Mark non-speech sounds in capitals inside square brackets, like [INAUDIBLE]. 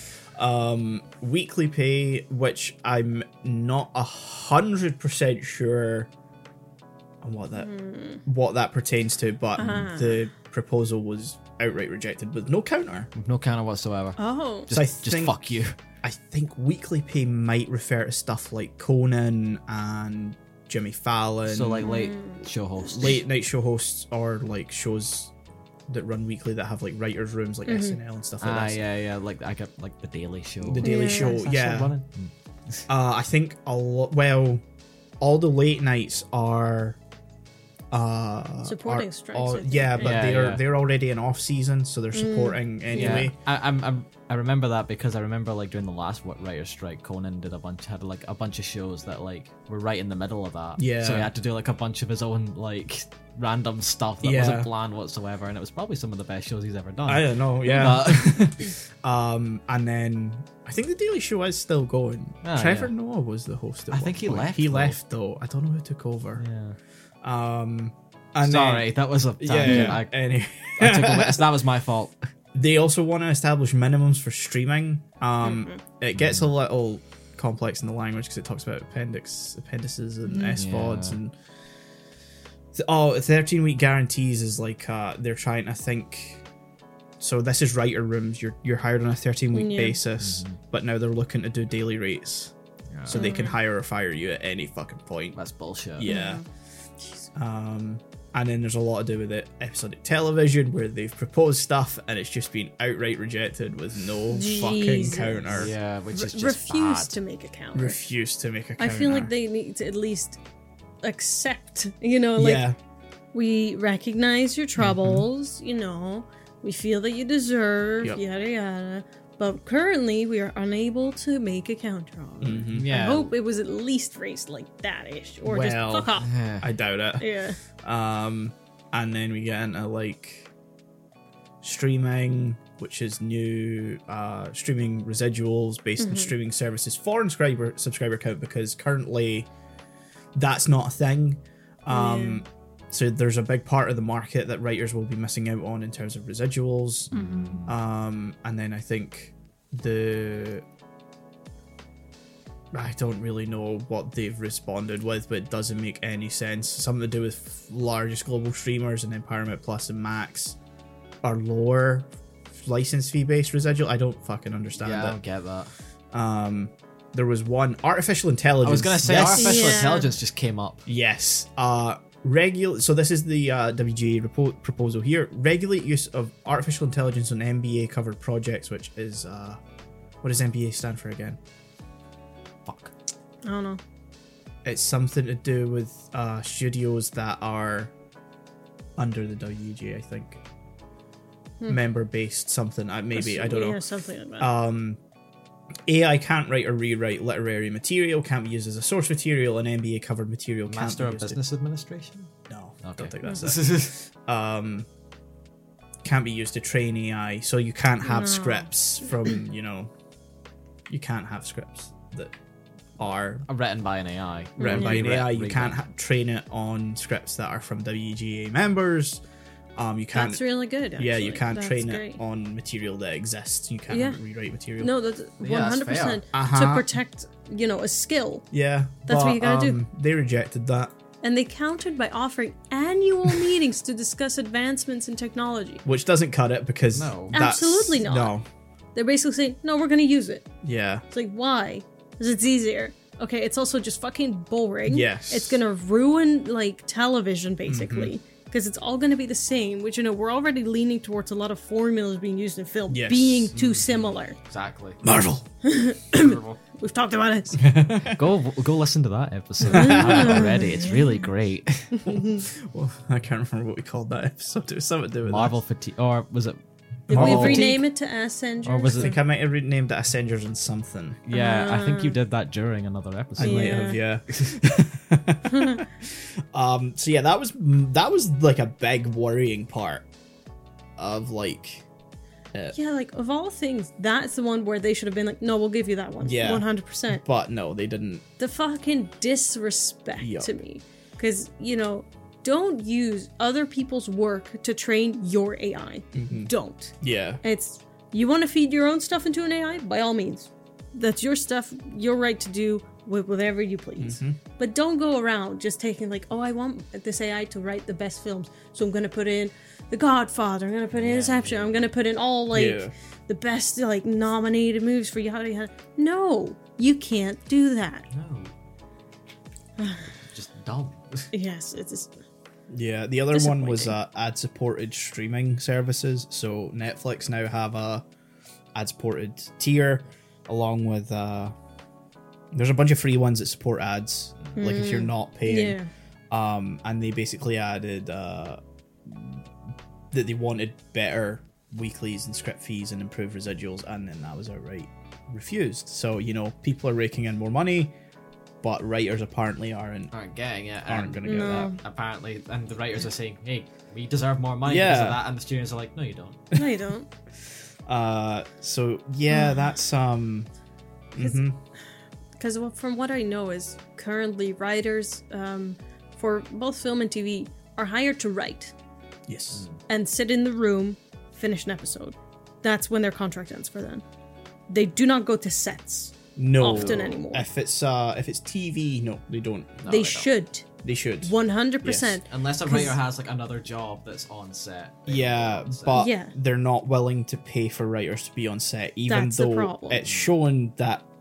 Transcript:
um, weekly pay, which I'm not a hundred percent sure on what that what that pertains to, but the proposal was outright rejected with no counter. No counter whatsoever. oh, just, I just think- fuck you. [LAUGHS] I think weekly pay might refer to stuff like Conan and Jimmy Fallon, So like late Mm. show host. late night show hosts, or like shows that run weekly that have like writers' rooms, like SNL and stuff like Ah, that. yeah, yeah. Like I got like the Daily Show. The Daily Yeah. Show, Is that yeah. still running? Uh, I think a lot. Well, all the late nights are uh, Supporting are- strikes, are- I think. Mm. yeah, but Yeah, they're yeah. they're already in off season, so they're supporting Yeah, anyway. I, I'm, I'm, I remember that because I remember like during the last what writer strike, Conan did a bunch had like a bunch of shows that like were right in the middle of that. so Yeah. he had to do like a bunch of his own like random stuff that Yeah. wasn't planned whatsoever, and it was probably some of the best shows he's ever done. I don't know. Yeah. [LAUGHS] But- um, and then I think the Daily Show is still going. Ah, Trevor yeah. Noah was the host. At I one think he point. left, He though. left though. I don't know who took over. yeah. Um, and Sorry, that was a Then, tangent. yeah. I, anyway. I took away, that was my fault. they also want to establish minimums for streaming. Um, It gets a little complex in the language because it talks about appendix, appendices, and SVODs, Yeah. and th- oh, 13 week guarantees is like uh, they're trying to think. So this is writer rooms. You're you're hired on a 13 week Yeah. basis, but now they're looking to do daily rates, so they can hire or fire you at any fucking point. That's bullshit. Yeah. Jeez. Um, And then there's a lot to do with it episodic television where they've proposed stuff and it's just been outright rejected with no fucking Jesus. counter. Yeah, which is just refuse bad. to make a counter. Refuse to make a I counter. feel like they need to at least accept, you know, like yeah, Mm-hmm. we recognize your troubles, you know, we feel that you deserve, Yep. yada yada. But currently, we are unable to make a counter on. it. Mhm. I Yeah. hope it was at least raised like that ish, or Well. just fuck [SIGHS] off. Yeah. I doubt it. Yeah. Um, and then we get into like streaming, which is new uh, streaming residuals based on Mhm. streaming services for subscriber subscriber count because currently that's not a thing. Um, So there's a big part of the market that writers will be missing out on in terms of residuals. Um, and then I think the I don't really know what they've responded with, but it doesn't make any sense. Something to do with largest global streamers and then Paramount Plus and Max are lower license fee based residual. I don't fucking understand Yeah, I don't it. get that. Um, there was one artificial intelligence. I was gonna say This- artificial Yeah. intelligence just came up. Yes. Uh, regul- so this is the uh, WGA repo- proposal here. Regulate use of artificial intelligence on MBA covered projects, which is uh, what does MBA stand for again? Fuck. I don't know. It's something to do with uh, studios that are under the WGA, I think. Member based something. Uh, maybe I don't know. Yeah, something like that. Um, AI can't write or rewrite literary material. Can't be used as a source material, and MBA covered material can't Master be of used Business Administration. To- no, I Okay. Hmm. don't think that's it. [LAUGHS] um, can't be used to train AI. So you can't have No. scripts from you know, you can't have scripts that are Written by an AI. written by an Re- AI. You rewritten. can't ha- train it on scripts that are from WGA members. Um, you can't. That's really good. Actually. yeah, you can't That's train great. it on material that exists. You can't Yeah. rewrite material. No, that's one that's hundred percent fair. to Uh-huh. protect, you know, a skill. Yeah, um, That's what you gotta do. They rejected that, And they countered by offering [LAUGHS] annual meetings to discuss advancements in technology. which doesn't cut it because No. that's- Absolutely not. No, They're basically saying, "No, we're gonna use it." yeah, It's like, why? Because it's easier. Okay, it's also just fucking boring. Yes. It's gonna ruin like television basically. Mm-hmm. Because it's all going to be the same, which, you know, we're already leaning towards a lot of formulas being used in film Yes. Mm-hmm. being too similar. [COUGHS] Exactly. Marvel. We've talked about it. [LAUGHS] go go listen to that episode I haven't already. It's really great. Well, [LAUGHS] I can't remember what we called that [LAUGHS] episode. It was something to do with Marvel fatigue, or was it? Did Marvel we fatigue. rename it to Ascenders? Or was I it- think I might have renamed it Ascenders and something. Yeah, I think you did that during another episode. I might Yeah. have, Uh, yeah. [LAUGHS] um. So yeah, that was that was like a big worrying part of like. Yeah, like of all things, that's the one where they should have been like, no, we'll give you that one. Yeah. 100%. But no, they didn't. The fucking disrespect Yup. to me. Because, you know, don't use other people's work to train your AI. Mm-hmm. Don't. Yeah. It's, you want to feed your own stuff into an AI? By all means. That's your stuff, your right to do with whatever you please. Mm-hmm. But don't go around just taking, like, oh, I want this AI to write the best films. So I'm going to put in The Godfather. I'm going to put in Inception. I'm going to put in all, like, Yeah. the best like nominated moves for yada yada. No, you can't do that. No. Just [SIGHS] dumb. Yes, it's just, Yeah. The other one was Disappointing. uh, ad-supported streaming services. So Netflix now have a ad-supported tier, along with uh, there's a bunch of free ones that support ads. Like if you're not paying. Mm. yeah. um, and they basically added uh, that they wanted better weeklies and script fees and improved residuals, and then that was outright refused. So you know, people are raking in more money, but writers apparently aren't Aren't getting it. aren't And going to get No. that. apparently, and the writers are saying, "Hey, we deserve more money because Yeah. of that," and the students are like, "No, you don't." No, you don't. Uh, so yeah, that's um, mhm. Because from what I know is currently writers um, for both film and TV are hired to write yes, and sit in the room, finish an episode. That's when their contract ends for them. They do not go to sets. no, Often anymore. If it's uh, if it's TV, no, they don't. No, they don't. should. They should. 100%. Unless a writer has like another job that's on set. they don't Yeah, go on set. but Yeah. they're not willing to pay for writers to be on set, even That's the though problem. it's shown that